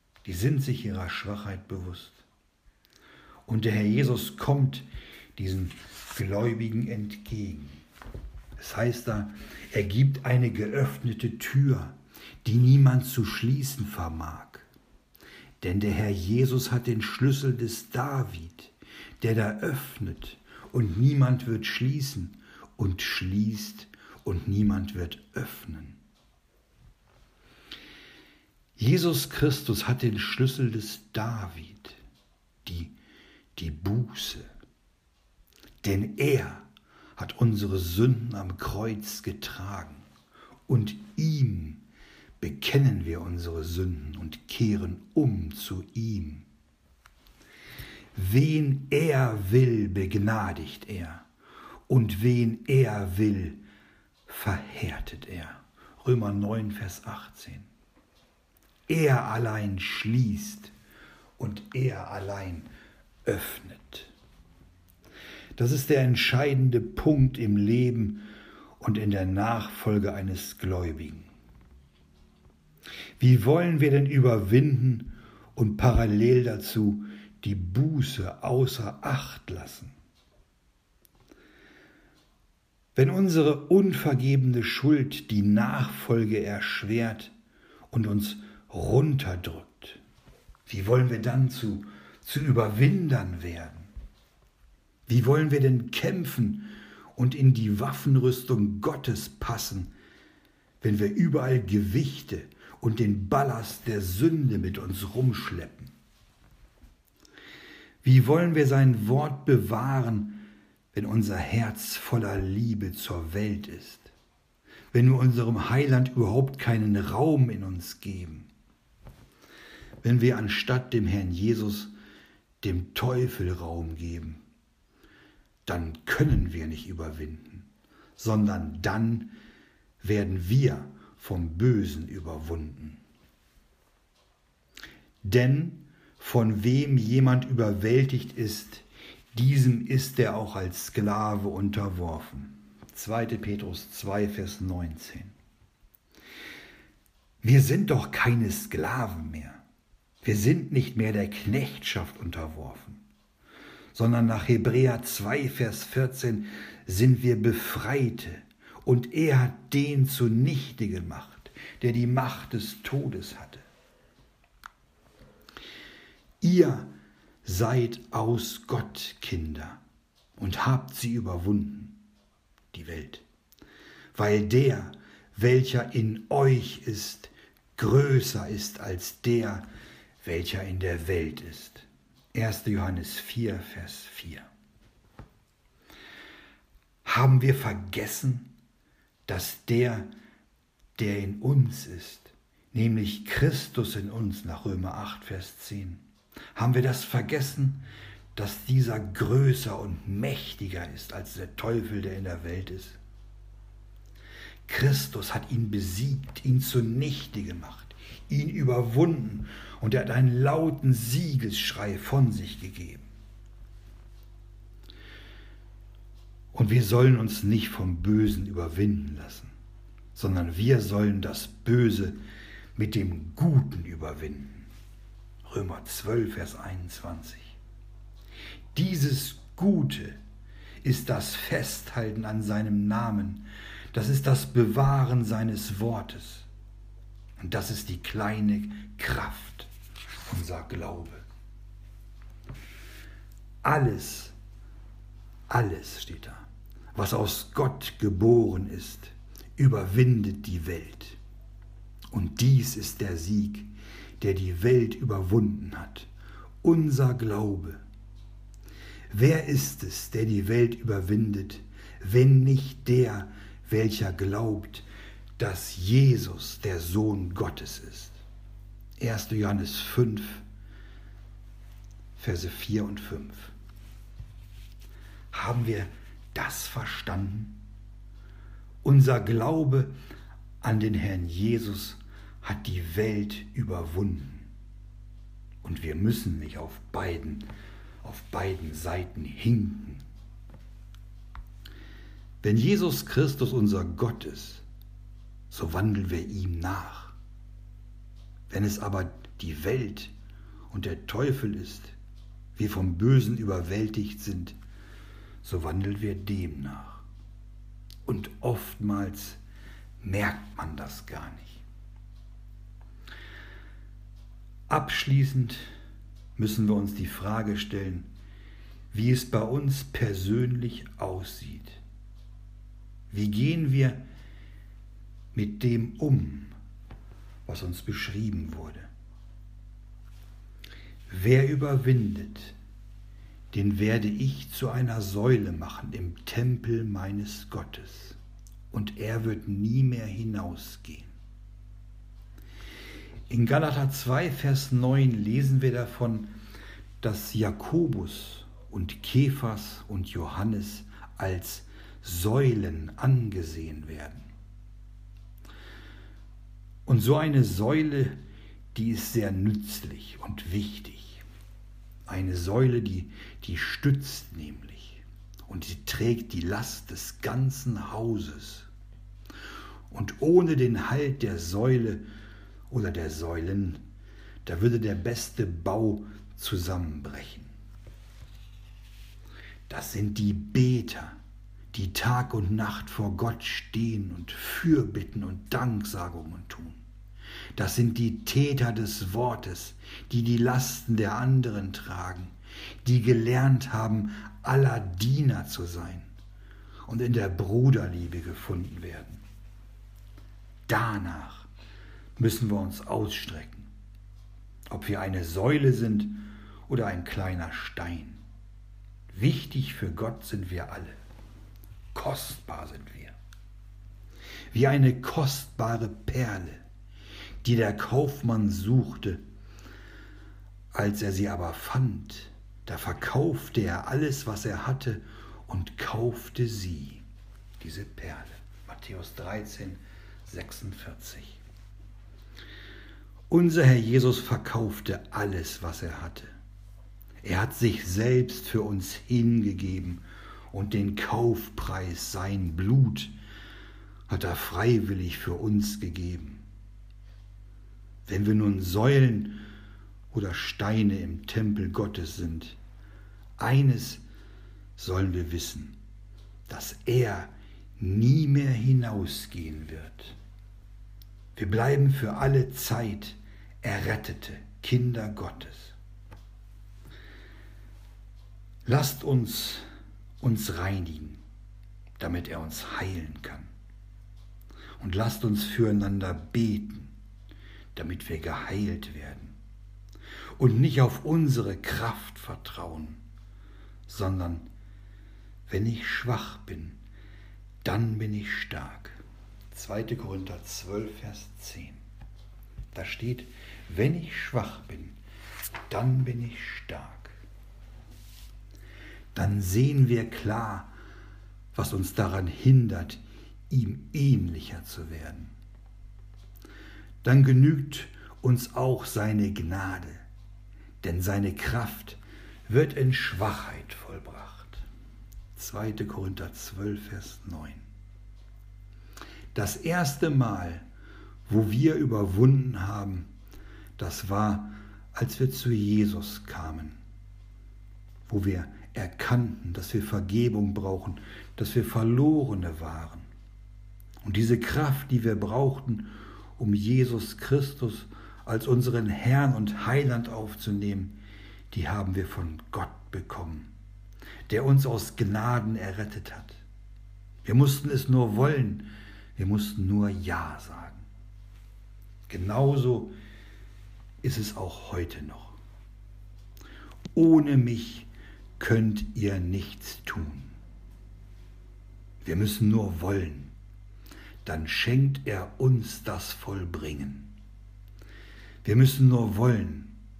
Die sind sich ihrer Schwachheit bewusst. Und der Herr Jesus kommt diesen Gläubigen entgegen. Es heißt da, er gibt eine geöffnete Tür, die niemand zu schließen vermag. Denn der Herr Jesus hat den Schlüssel des David, der da öffnet und niemand wird schließen und schließt und niemand wird öffnen. Jesus Christus hat den Schlüssel des David, die, die Buße. Denn er hat unsere Sünden am Kreuz getragen und ihm bekennen wir unsere Sünden und kehren um zu ihm. Wen er will, begnadigt er, und wen er will, verhärtet er. Römer 9, Vers 18. Er allein schließt und er allein öffnet. Das ist der entscheidende Punkt im Leben und in der Nachfolge eines Gläubigen. Wie wollen wir denn überwinden und parallel dazu die Buße außer Acht lassen? Wenn unsere unvergebene Schuld die Nachfolge erschwert und uns runterdrückt, wie wollen wir dann zu, zu Überwindern werden? Wie wollen wir denn kämpfen und in die Waffenrüstung Gottes passen, wenn wir überall Gewichte und den Ballast der Sünde mit uns rumschleppen? Wie wollen wir sein Wort bewahren, wenn unser Herz voller Liebe zur Welt ist, wenn wir unserem Heiland überhaupt keinen Raum in uns geben, wenn wir anstatt dem Herrn Jesus dem Teufel Raum geben, dann können wir nicht überwinden, sondern dann werden wir vom Bösen überwunden. Denn von wem jemand überwältigt ist, diesem ist er auch als Sklave unterworfen. 2. Petrus 2, Vers 19. Wir sind doch keine Sklaven mehr. Wir sind nicht mehr der Knechtschaft unterworfen, sondern nach Hebräer 2, Vers 14 sind wir Befreite und er hat den zunichte gemacht, der die Macht des Todes hatte. Ihr Seid aus Gott Kinder und habt sie überwunden, die Welt, weil der, welcher in euch ist, größer ist als der, welcher in der Welt ist. 1. Johannes 4, Vers 4. Haben wir vergessen, dass der, der in uns ist, nämlich Christus in uns nach Römer 8, Vers 10, haben wir das vergessen, dass dieser größer und mächtiger ist als der Teufel, der in der Welt ist? Christus hat ihn besiegt, ihn zunichte gemacht, ihn überwunden und er hat einen lauten Siegesschrei von sich gegeben. Und wir sollen uns nicht vom Bösen überwinden lassen, sondern wir sollen das Böse mit dem Guten überwinden. Römer 12, Vers 21. Dieses Gute ist das Festhalten an seinem Namen, das ist das Bewahren seines Wortes. Und das ist die kleine Kraft, unser Glaube. Alles, alles steht da, was aus Gott geboren ist, überwindet die Welt. Und dies ist der Sieg, der die Welt überwunden hat. Unser Glaube. Wer ist es, der die Welt überwindet, wenn nicht der, welcher glaubt, dass Jesus der Sohn Gottes ist? 1. Johannes 5, Verse 4 und 5. Haben wir das verstanden? Unser Glaube an den Herrn Jesus hat die Welt überwunden. Und wir müssen nicht auf beiden, auf beiden Seiten hinken. Wenn Jesus Christus unser Gott ist, so wandeln wir ihm nach. Wenn es aber die Welt und der Teufel ist, wir vom Bösen überwältigt sind, so wandeln wir dem nach. Und oftmals merkt man das gar nicht. Abschließend müssen wir uns die Frage stellen, wie es bei uns persönlich aussieht. Wie gehen wir mit dem um, was uns beschrieben wurde? Wer überwindet, den werde ich zu einer Säule machen im Tempel meines Gottes, und er wird nie mehr hinausgehen. In Galater 2, Vers 9 lesen wir davon, dass Jakobus und Kephas und Johannes als Säulen angesehen werden. Und so eine Säule, die ist sehr nützlich und wichtig. Eine Säule, die, die stützt nämlich und sie trägt die Last des ganzen Hauses. Und ohne den Halt der Säule oder der Säulen, da würde der beste Bau zusammenbrechen. Das sind die Beter, die Tag und Nacht vor Gott stehen und Fürbitten und Danksagungen tun. Das sind die Täter des Wortes, die die Lasten der anderen tragen, die gelernt haben, aller Diener zu sein und in der Bruderliebe gefunden werden. Danach müssen wir uns ausstrecken, ob wir eine Säule sind oder ein kleiner Stein. Wichtig für Gott sind wir alle. Kostbar sind wir. Wie eine kostbare Perle, die der Kaufmann suchte. Als er sie aber fand, da verkaufte er alles, was er hatte, und kaufte sie, diese Perle. Matthäus 13, 46. Unser Herr Jesus verkaufte alles, was er hatte. Er hat sich selbst für uns hingegeben und den Kaufpreis, sein Blut, hat er freiwillig für uns gegeben. Wenn wir nun Säulen oder Steine im Tempel Gottes sind, eines sollen wir wissen, dass er nie mehr hinausgehen wird. Wir bleiben für alle Zeit errettete Kinder Gottes. Lasst uns uns reinigen, damit er uns heilen kann. Und lasst uns füreinander beten, damit wir geheilt werden. Und nicht auf unsere Kraft vertrauen, sondern wenn ich schwach bin, dann bin ich stark. 2. Korinther 12, Vers 10. Da steht, wenn ich schwach bin, dann bin ich stark. Dann sehen wir klar, was uns daran hindert, ihm ähnlicher zu werden. Dann genügt uns auch seine Gnade, denn seine Kraft wird in Schwachheit vollbracht. 2. Korinther 12, Vers 9. Das erste Mal, wo wir überwunden haben, das war, als wir zu Jesus kamen, wo wir erkannten, dass wir Vergebung brauchen, dass wir Verlorene waren. Und diese Kraft, die wir brauchten, um Jesus Christus als unseren Herrn und Heiland aufzunehmen, die haben wir von Gott bekommen der uns aus Gnaden errettet hat. Wir mussten es nur wollen, wir mussten nur Ja sagen. Genauso ist es auch heute noch. Ohne mich könnt ihr nichts tun. Wir müssen nur wollen, dann schenkt er uns das Vollbringen. Wir müssen nur wollen,